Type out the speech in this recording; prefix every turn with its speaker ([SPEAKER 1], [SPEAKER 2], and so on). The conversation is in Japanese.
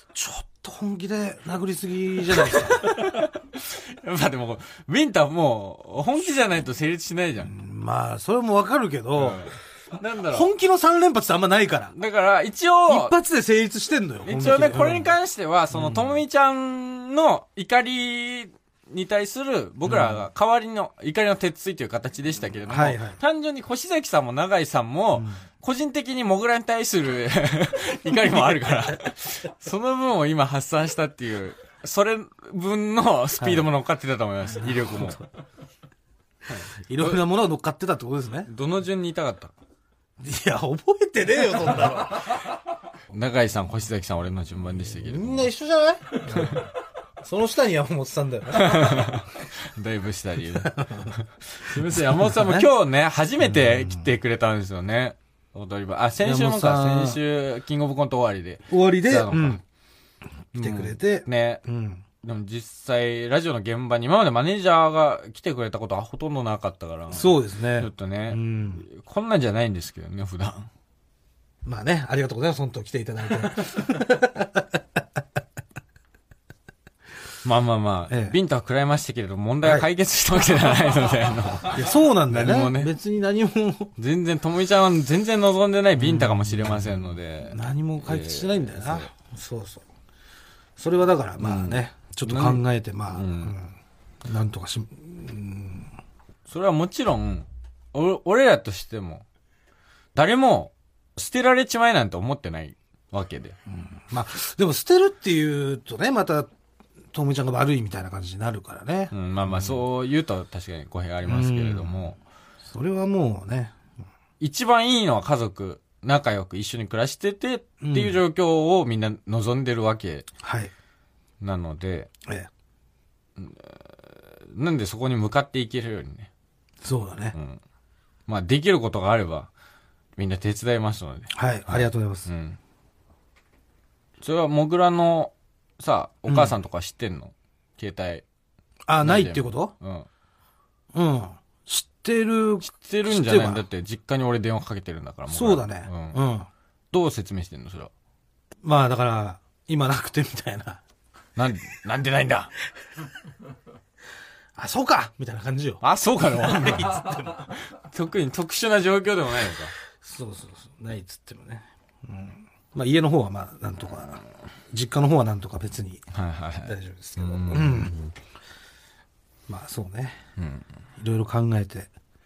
[SPEAKER 1] ちょっと本気で殴りすぎじゃないです か。
[SPEAKER 2] まあでも、ビンタもう、本気じゃないと成立しないじゃん。
[SPEAKER 1] まあ、それもわかるけど、
[SPEAKER 2] なんだろう。
[SPEAKER 1] 本気の3連発ってあんまないから。
[SPEAKER 2] だから、一
[SPEAKER 1] 一
[SPEAKER 2] 応、
[SPEAKER 1] 発で成立してんのよ。
[SPEAKER 2] 一応ね、これに
[SPEAKER 1] し
[SPEAKER 2] 関しては、その、ともみちゃんの怒りに対する、僕らが代わりの、怒りの鉄槌という形でしたけれども、
[SPEAKER 1] うんはいはい
[SPEAKER 2] 単純に星崎さんも永井さんも、個人的にモグラに対する 怒りもある から、その分を今発散したっていう、それ分のスピードも乗っかってたと思います、威力も。
[SPEAKER 1] て。いろんなものが乗っかってたってことですね。
[SPEAKER 2] どの順に痛かった
[SPEAKER 1] いや、覚えてねえよ、そんなの。
[SPEAKER 2] 永井さん、星崎さん、俺の順番でしたけれど
[SPEAKER 1] み
[SPEAKER 2] も
[SPEAKER 1] んな一緒じゃないその下に山本さんだよ。
[SPEAKER 2] だいぶ下 にいる。すみません、山本さんも今日ね、初めて来てくれたんですよね。踊り場。あ、先週も
[SPEAKER 1] 山本
[SPEAKER 2] か
[SPEAKER 1] さ、ん
[SPEAKER 2] 先週、キングオブコント終わりで。
[SPEAKER 1] 終わりで、
[SPEAKER 2] そうな
[SPEAKER 1] う
[SPEAKER 2] の
[SPEAKER 1] ん。来てくれて、
[SPEAKER 2] ね。
[SPEAKER 1] うん。
[SPEAKER 2] でも実際、ラジオの現場に今までマネージャーが来てくれたことはほとんどなかったから。
[SPEAKER 1] そうです
[SPEAKER 2] ちょ
[SPEAKER 1] ね
[SPEAKER 2] っ。と
[SPEAKER 1] う
[SPEAKER 2] ね、
[SPEAKER 1] ん。
[SPEAKER 2] こんなんじゃないんですけどね、普段。
[SPEAKER 1] まあね、ありがとうございます。本当来ていた だいて。
[SPEAKER 2] まあまあまあ
[SPEAKER 1] ええ、
[SPEAKER 2] ビンタは食らいましたけれど、問題は解決したわけじゃないので、あの
[SPEAKER 1] いや、そうなんだよ
[SPEAKER 2] 何も
[SPEAKER 1] ね。
[SPEAKER 2] ね
[SPEAKER 1] 別に何も、
[SPEAKER 2] 全然、ともみちゃんは全然望んでないビンタかもしれませんので。
[SPEAKER 1] 何も解決してないんだよな、そうそうそれはだからまあね、ちょっと考えてまあ、うんなんとかし
[SPEAKER 2] それはもちろん、お俺らとしても、誰も捨てられちまえなんて思ってないわけで。
[SPEAKER 1] まあでも捨てるっていうとねまたともちゃんが悪いみたいな感じになるからね、
[SPEAKER 2] うん、まあまあ、そう言うと確かに語弊ありますけれども、
[SPEAKER 1] それはもうね
[SPEAKER 2] 一番いいのは家族、仲良く一緒に暮らしててっていう状況をみんな望んでるわけ
[SPEAKER 1] はい
[SPEAKER 2] なので、
[SPEAKER 1] ええ
[SPEAKER 2] なんでそこに向かっていけるようにね。
[SPEAKER 1] そうだね、
[SPEAKER 2] うん。まあ、できることがあれば、みんな手伝いますので。
[SPEAKER 1] はいありがとうございます、
[SPEAKER 2] うん。それは、モグラの、さ、お母さんとか知ってんの、携帯。
[SPEAKER 1] あないっていうこと
[SPEAKER 2] うん。
[SPEAKER 1] うん知ってる
[SPEAKER 2] 知ってるんじゃ
[SPEAKER 1] 知って
[SPEAKER 2] な
[SPEAKER 1] る
[SPEAKER 2] い
[SPEAKER 1] わ
[SPEAKER 2] だって、実家に俺電話かけてるんだから、も
[SPEAKER 1] そうだね
[SPEAKER 2] うん
[SPEAKER 1] うん、
[SPEAKER 2] どう説明してんのそれは。
[SPEAKER 1] まあだから今なくてみたいな
[SPEAKER 2] なん、なんでないんだ
[SPEAKER 1] あそうかみたいな感じよ
[SPEAKER 2] あ、そうかな、ないっ つっても。特に特殊な状況でもないのか。
[SPEAKER 1] そうそうそう。ないっつってもね。うん。まあ家の方はまあなんとか、実家の方はなんとか別に
[SPEAKER 2] はいはいはい。
[SPEAKER 1] 大丈夫ですけど。うん。まあそうね。いろいろ考えて、